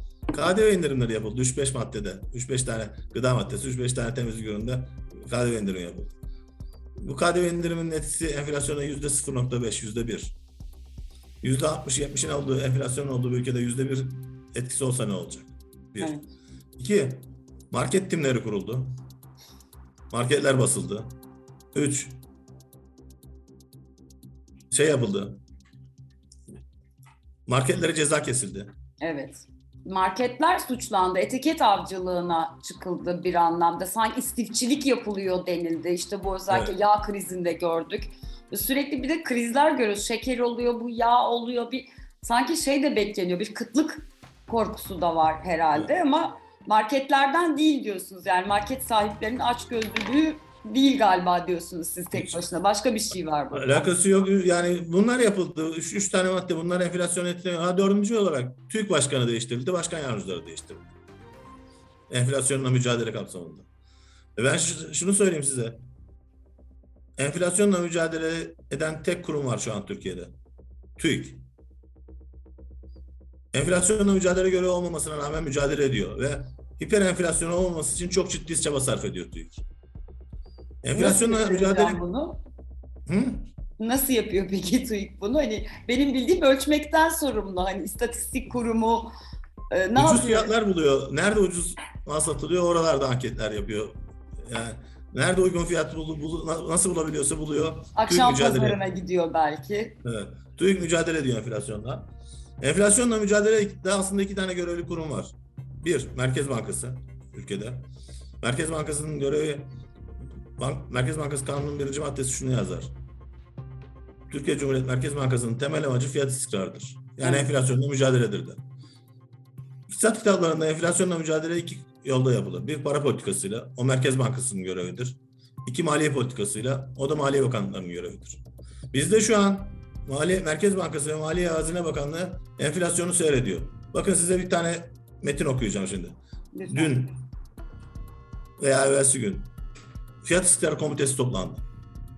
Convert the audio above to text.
KDV indirimleri yapıldı 3-5 maddede. 3-5 tane gıda maddesi, 3-5 tane temizlik üründe KDV indirimi yapıldı. Bu KDV indiriminin etkisi enflasyona %0.5, %1. %60-70'in olduğu, enflasyonun olduğu bir ülkede %1 etkisi olsa ne olacak? Bir. Evet. İki, market timleri kuruldu. Marketler basıldı. Üç, şey yapıldı. Marketlere ceza kesildi. Evet. Marketler suçlandı. Etiket avcılığına çıkıldı bir anlamda. Sanki istifçilik yapılıyor denildi. İşte bu özellikle Evet. yağ krizinde gördük. Sürekli bir de krizler görüyoruz. Şeker oluyor, bu yağ oluyor. Bir sanki şey de bekleniyor. Bir kıtlık korkusu da var herhalde ama marketlerden değil diyorsunuz. Yani market sahiplerinin açgözlülüğü değil galiba diyorsunuz siz tek başına. Başka bir şey var burada. Alakası yok. Yani bunlar yapıldı. Üç, üç tane madde bunlar enflasyon etkileniyor. Ha dördüncü olarak TÜİK Başkanı değiştirildi. Başkan yardımcıları değiştirildi. Enflasyonla mücadele kapsamında. Ve Ben şunu söyleyeyim size. Enflasyonla mücadele eden tek kurum var şu an Türkiye'de. TÜİK. Enflasyonla mücadele görevi olmamasına rağmen mücadele ediyor ve hiper enflasyon olmaması için çok ciddi çaba sarf ediyor TÜİK. Enflasyonla mücadele... bunu? Hı? Nasıl yapıyor peki TÜİK bunu? Hani benim bildiğim ölçmekten sorumlu. Hani istatistik kurumu e, ne ucuz yapıyor? fiyatlar buluyor. Nerede ucuz mal satılıyor oralarda anketler yapıyor. Yani nerede uygun fiyat bulu, bulu- na- nasıl bulabiliyorsa buluyor. Akşam mücadele. pazarına gidiyor belki. Evet. TÜİK mücadele ediyor enflasyonla. Enflasyonla mücadele de aslında iki tane görevli kurum var. Bir, Merkez Bankası ülkede. Merkez Bankası'nın görevi Merkez Bankası Kanunu'nun birinci maddesi şunu yazar. Türkiye Cumhuriyet Merkez Bankası'nın temel amacı fiyat istikrarıdır. Yani Evet. enflasyonla mücadeledir de. İktisat kitaplarında enflasyonla mücadele iki yolda yapılır. Bir para politikasıyla, o Merkez Bankası'nın görevidir. İki maliye politikasıyla, o da Maliye Bakanlığı'nın görevidir. Bizde şu an Maliye Merkez Bankası ve Maliye Hazine Bakanlığı enflasyonu seyrediyor. Bakın size bir tane metin okuyacağım şimdi. Lütfen. Dün veya evvelsi gün Fiyat İstikrar Komitesi toplandı.